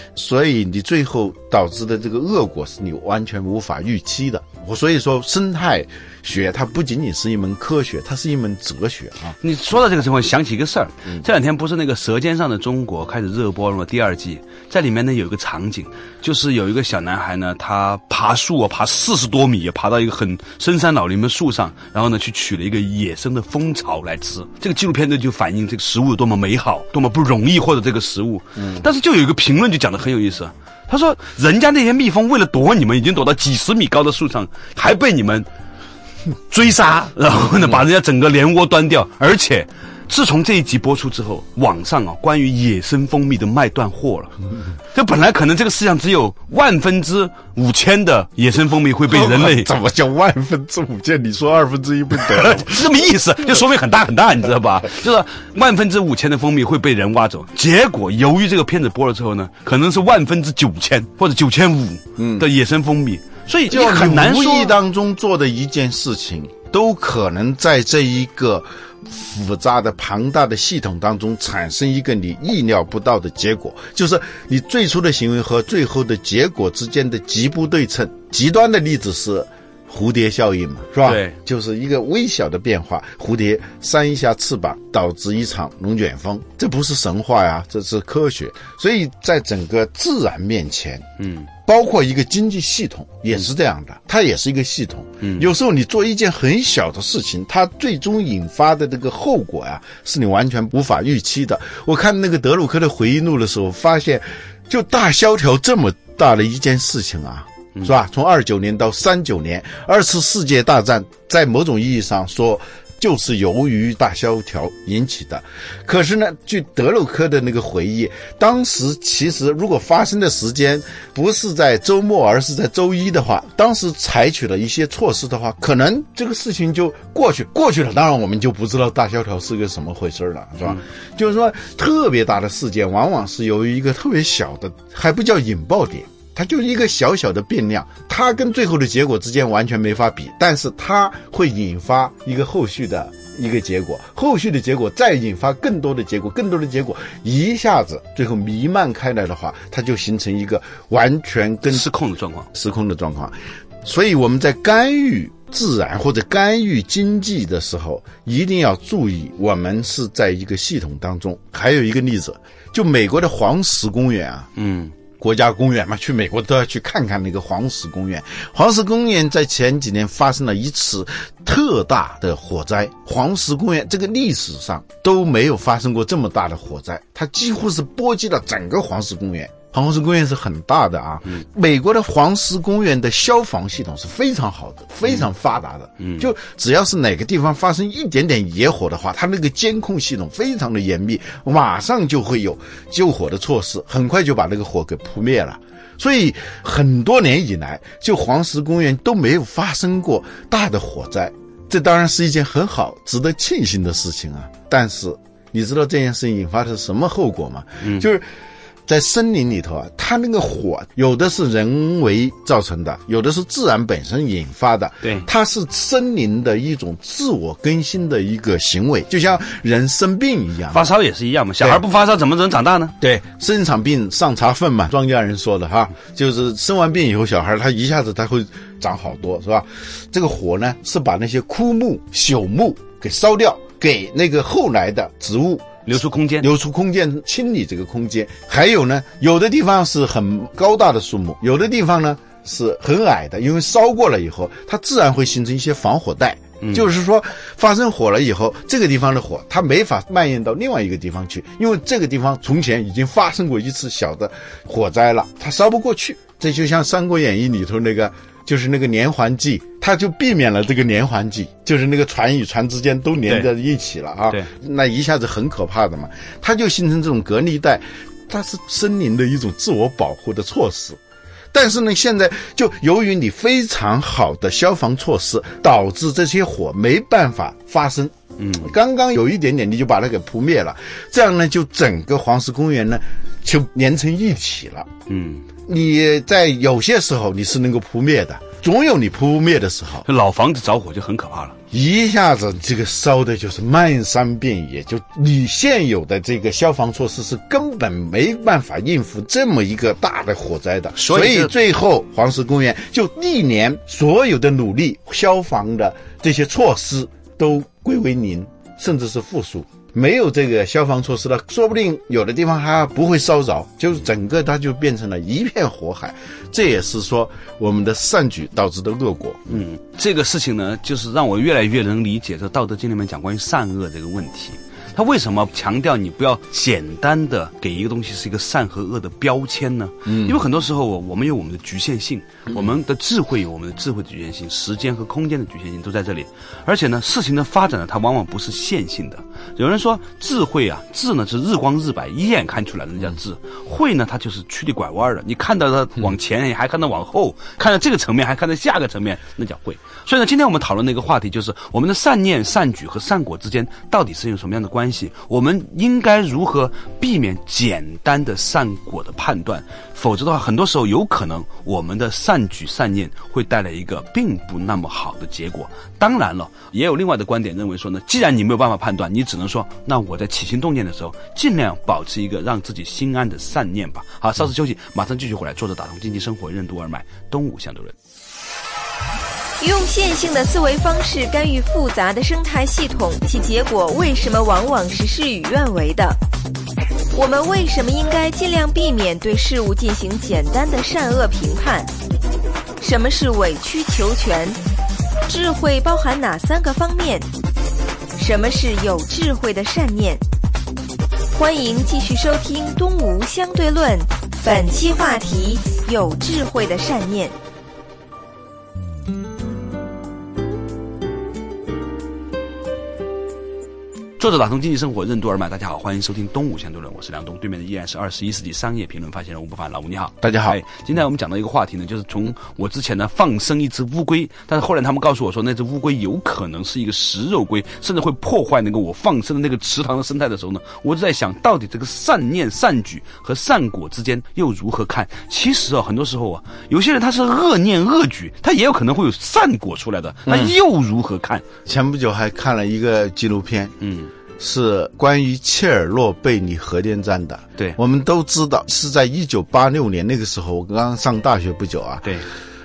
所以你最后导致的这个恶果是你完全无法预期的。我所以说，生态学它不仅仅是一门科学，它是一门哲学啊。你说到这个时候，想起一个事儿，这两天不是那个《舌尖上的中国》开始热播了吗？第二季，在里面呢有一个场景，就是有一个小男孩呢，他爬树啊，爬四十多米，爬到一个很深山老林的树上，然后呢去取了一个野生的蜂巢来吃。这个纪录片呢就反映这个食物有多么美好，多么不容易获得这个食物。嗯，但是就有一个评论就讲的很有意思。他说：“人家那些蜜蜂为了躲你们，已经躲到几十米高的树上，还被你们追杀，然后呢，把人家整个连窝端掉，而且。”自从这一集播出之后，网上啊关于野生蜂蜜的卖断货了。这本来可能这个世界上只有万分之五千的野生蜂蜜会被人类，怎么叫万分之五千？你说二分之一不得？是这么意思，就说明很大很大，你知道吧？就是万分之五千的蜂蜜会被人挖走。结果由于这个片子播了之后呢，可能是万分之九千或者九千五的野生蜂蜜，所以就很难说。无意当中做的一件事情，都可能在这一个。复杂的庞大的系统当中产生一个你意料不到的结果，就是你最初的行为和最后的结果之间的极不对称。极端的例子是。蝴蝶效应嘛，是吧？对，就是一个微小的变化，蝴蝶扇一下翅膀，导致一场龙卷风，这不是神话呀，这是科学。所以在整个自然面前，嗯，包括一个经济系统也是这样的，它也是一个系统。嗯，有时候你做一件很小的事情，它最终引发的这个后果呀，是你完全无法预期的。我看那个德鲁克的回忆录的时候，发现，就大萧条这么大的一件事情啊。是吧？从二九年到三九年，二次世界大战在某种意义上说，就是由于大萧条引起的。可是呢，据德鲁克的那个回忆，当时其实如果发生的时间不是在周末，而是在周一的话，当时采取了一些措施的话，可能这个事情就过去过去了。当然，我们就不知道大萧条是个什么回事了，是吧？就是说，特别大的事件往往是由于一个特别小的，还不叫引爆点。它就是一个小小的变量，它跟最后的结果之间完全没法比，但是它会引发一个后续的一个结果，后续的结果再引发更多的结果，更多的结果一下子最后弥漫开来的话，它就形成一个完全跟失控的状况，失控的状况。所以我们在干预自然或者干预经济的时候，一定要注意，我们是在一个系统当中。还有一个例子，就美国的黄石公园啊，嗯。国家公园嘛，去美国都要去看看那个黄石公园。黄石公园在前几年发生了一次特大的火灾。黄石公园这个历史上都没有发生过这么大的火灾，它几乎是波及了整个黄石公园。黄石公园是很大的啊，美国的黄石公园的消防系统是非常好的，非常发达的。嗯，就只要是哪个地方发生一点点野火的话，它那个监控系统非常的严密，马上就会有救火的措施，很快就把那个火给扑灭了。所以很多年以来，就黄石公园都没有发生过大的火灾，这当然是一件很好、值得庆幸的事情啊。但是你知道这件事情引发的是什么后果吗？嗯，就是。在森林里头啊，它那个火有的是人为造成的，有的是自然本身引发的。对，它是森林的一种自我更新的一个行为，就像人生病一样，发烧也是一样嘛。小孩不发烧怎么能长大呢？对，生一场病上茶粪嘛，庄稼人说的哈，就是生完病以后，小孩他一下子他会长好多，是吧？这个火呢，是把那些枯木朽木给烧掉，给那个后来的植物。留出空间，留出空间，清理这个空间。还有呢，有的地方是很高大的树木，有的地方呢是很矮的，因为烧过了以后，它自然会形成一些防火带。就是说，发生火了以后，这个地方的火它没法蔓延到另外一个地方去，因为这个地方从前已经发生过一次小的火灾了，它烧不过去。这就像《三国演义》里头那个。就是那个连环计，它就避免了这个连环计，就是那个船与船之间都连在一起了啊。对，那一下子很可怕的嘛，它就形成这种隔离带，它是森林的一种自我保护的措施。但是呢，现在就由于你非常好的消防措施，导致这些火没办法发生。嗯，刚刚有一点点，你就把它给扑灭了，这样呢，就整个黄石公园呢就连成一体了。嗯，你在有些时候你是能够扑灭的，总有你扑灭的时候。老房子着火就很可怕了。一下子这个烧的就是漫山遍野，就你现有的这个消防措施是根本没办法应付这么一个大的火灾的，所以最后黄石公园就历年所有的努力，消防的这些措施都归为零，甚至是负数。没有这个消防措施了，说不定有的地方还不会烧着，就是整个它就变成了一片火海。这也是说我们的善举导致的恶果。嗯，这个事情呢，就是让我越来越能理解这《道德经》里面讲关于善恶这个问题。他为什么强调你不要简单的给一个东西是一个善和恶的标签呢？嗯，因为很多时候我我们有我们的局限性，我们的智慧有我们的智慧的局限性，时间和空间的局限性都在这里。而且呢，事情的发展呢，它往往不是线性的。有人说智慧啊，智呢是日光日白，一眼看出来的那叫智；慧呢，它就是曲里拐弯的，你看到它往前，你还看到往后，看到这个层面，还看到下个层面，那叫慧。所以呢，今天我们讨论的一个话题就是我们的善念、善举和善果之间到底是有什么样的关系？我们应该如何避免简单的善果的判断？否则的话，很多时候有可能我们的善举善念会带来一个并不那么好的结果。当然了，也有另外的观点认为说呢，既然你没有办法判断，你只能说，那我在起心动念的时候，尽量保持一个让自己心安的善念吧。好，稍事休息，马上继续回来。坐着打通经济生活任督二脉，东吴相对论。用线性的思维方式干预复杂的生态系统，其结果为什么往往是事与愿违的？我们为什么应该尽量避免对事物进行简单的善恶评判？什么是委曲求全？智慧包含哪三个方面？什么是有智慧的善念？欢迎继续收听《东吴相对论》，本期话题：有智慧的善念。作者打通经济生活任督二脉，大家好，欢迎收听东吴相对论，我是梁东，对面的依然是二十一世纪商业评论发现人吴不凡，老吴你好，大家好。哎，今天我们讲到一个话题呢，就是从我之前呢放生一只乌龟，但是后来他们告诉我说，那只乌龟有可能是一个食肉龟，甚至会破坏那个我放生的那个池塘的生态的时候呢，我就在想到底这个善念善举和善果之间又如何看？其实啊，很多时候啊，有些人他是恶念恶举，他也有可能会有善果出来的，那又如何看？前不久还看了一个纪录片，嗯。是关于切尔诺贝利核电站的。对，我们都知道是在一九八六年那个时候，我刚刚上大学不久啊。对，